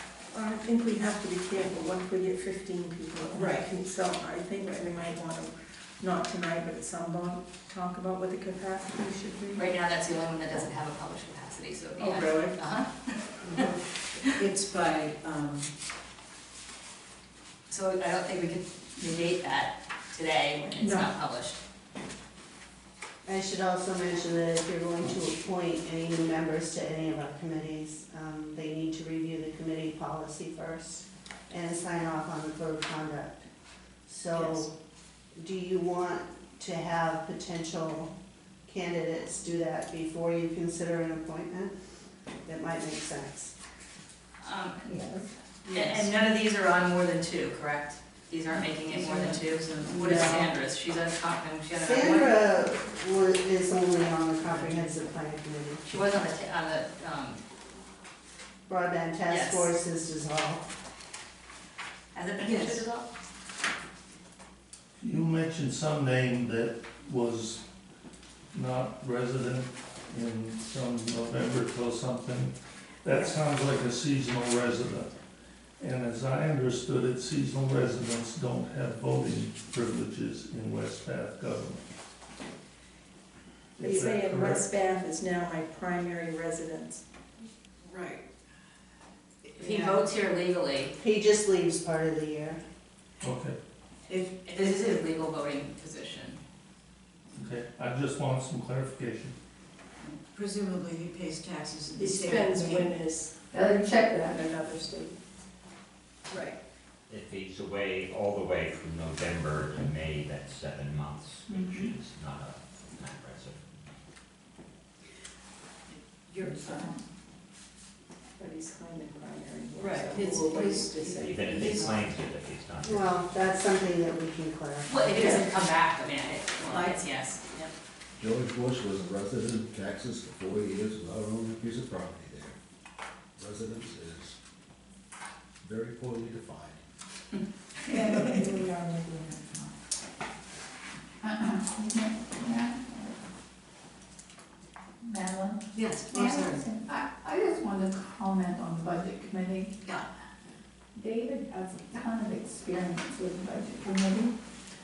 I think we have to be careful, what if we get fifteen people? Right. So I think that we might want to, not tonight, but at some point, talk about what the capacity should be. Right now, that's the only one that doesn't have a published capacity, so. Oh, really? Uh-huh. It's by, um, So I don't think we could negate that today when it's No. not published. I should also mention that if you're going to appoint any new members to any of our committees, um, they need to review the committee policy first and sign off on the code of conduct. Yes. So, do you want to have potential candidates do that before you consider an appointment? That might make sense. Um, and- yes. And none of these are on more than two, correct? These aren't making it more than two? What is No. Sandra's? She's on top, and she had a one. Sandra was, is only on the comprehensive plan committee. She was on the, ta- on the, um, Broadband task Yes. force is dissolved. has it been Yes. considered at all? You mentioned some name that was not resident in some November till something. That sounds like a seasonal resident. And as I understood it, seasonal residents don't have voting privileges in West Bath government. They Is that say in correct? West Bath is now my primary residence. Right. If he votes here legally, He just leaves part of the year. Okay, If, this is his legal voting position. okay. I just want some clarification. presumably he pays taxes in He the state. spends winners. check that. In another state. Right. If he's away, all the way from November to May, that's seven months, which is not a full-time resident. You're, um, But he's claiming primary. here, Right, so his- we'll wait his- to see. Even if he claims it, if he's not. Well, that's something that we can clarify. Well, if it doesn't come back, I mean, it, well, it's yes. Yep. George Bush was a resident of Texas for four years without owning a piece of property there. Residence is very poorly defined. Uh-huh. Madeline? yes, I'm Oh, sorry. I, I just wanted to comment on the budget committee. Yeah. David has a ton of experience with the budget committee,